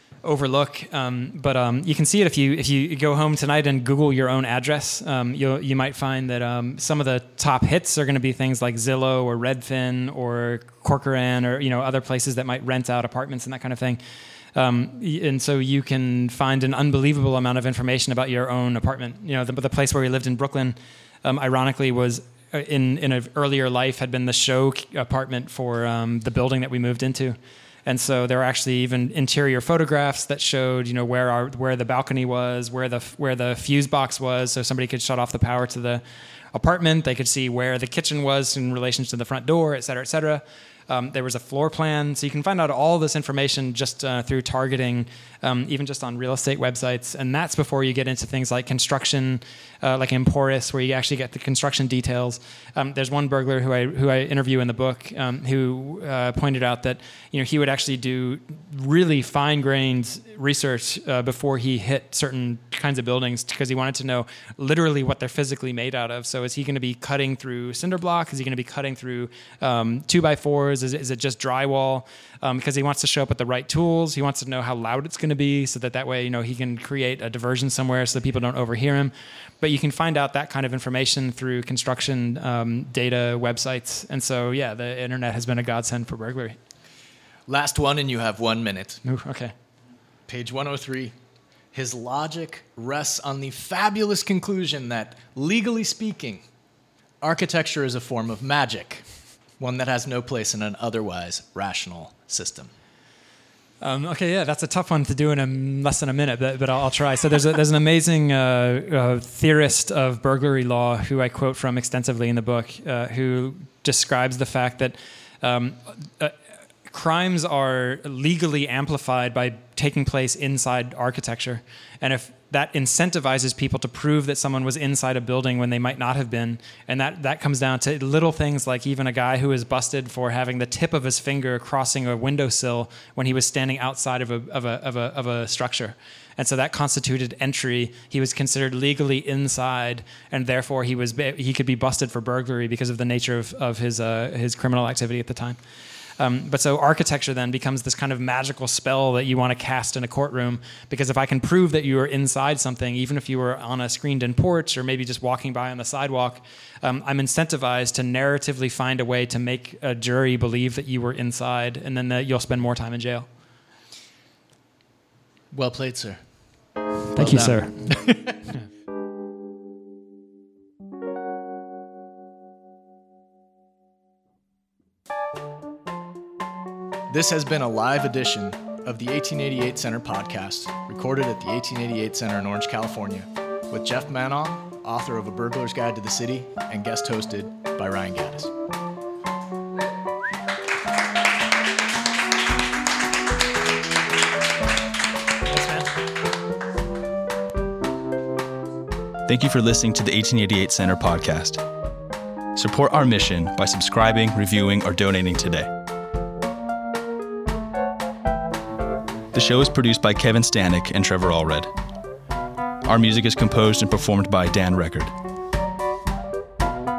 overlook. Um, but um, you can see it if you if you go home tonight and Google your own address. Um, you you might find that um, some of the top hits are going to be things like Zillow or Redfin or Corcoran or you know other places that might rent out apartments and that kind of thing. Um, and so you can find an unbelievable amount of information about your own apartment. You know, the, the place where we lived in Brooklyn, um, ironically, was uh, in in an earlier life had been the show apartment for um, the building that we moved into. And so there were actually even interior photographs that showed, you know, where our where the balcony was, where the where the fuse box was, so somebody could shut off the power to the apartment. They could see where the kitchen was in relation to the front door, et cetera, et cetera. Um, there was a floor plan, so you can find out all this information just uh, through targeting, um, even just on real estate websites. And that's before you get into things like construction, uh, like Emporis, where you actually get the construction details. Um, there's one burglar who I who I interview in the book um, who uh, pointed out that you know he would actually do really fine-grained research uh, before he hit certain kinds of buildings because he wanted to know literally what they're physically made out of. So is he going to be cutting through cinder block? Is he going to be cutting through um, two by fours? Is it, is it just drywall? Um, because he wants to show up with the right tools. He wants to know how loud it's going to be so that that way you know he can create a diversion somewhere so that people don't overhear him. But you can find out that kind of information through construction um, data websites. And so yeah, the internet has been a godsend for burglary. Last one, and you have one minute. Ooh, okay. Page 103. his logic rests on the fabulous conclusion that, legally speaking, architecture is a form of magic, one that has no place in an otherwise rational system. Um, okay, yeah, that's a tough one to do in a, less than a minute, but, but I'll, I'll try. So there's, a, there's an amazing uh, uh, theorist of burglary law who I quote from extensively in the book, uh, who describes the fact that um, uh, crimes are legally amplified by taking place inside architecture. And if that incentivizes people to prove that someone was inside a building when they might not have been. And that, that comes down to little things like even a guy who is busted for having the tip of his finger crossing a windowsill when he was standing outside of a, of a, of a, of a structure. And so that constituted entry. He was considered legally inside, and therefore he was he could be busted for burglary because of the nature of, of his uh, his criminal activity at the time. Um, but so architecture then becomes this kind of magical spell that you want to cast in a courtroom because if I can prove that you were inside something, even if you were on a screened in porch or maybe just walking by on the sidewalk, um, I'm incentivized to narratively find a way to make a jury believe that you were inside and then that you'll spend more time in jail. Well played, sir. Thank well you, done. sir. This has been a live edition of the 1888 Center podcast, recorded at the 1888 Center in Orange, California, with Jeff Manaugh, author of A Burglar's Guide to the City, and guest hosted by Ryan Gattis. Thank you for listening to the 1888 Center podcast. Support our mission by subscribing, reviewing, or donating today. The show is produced by Kevin Stanek and Trevor Allred. Our music is composed and performed by Dan Record.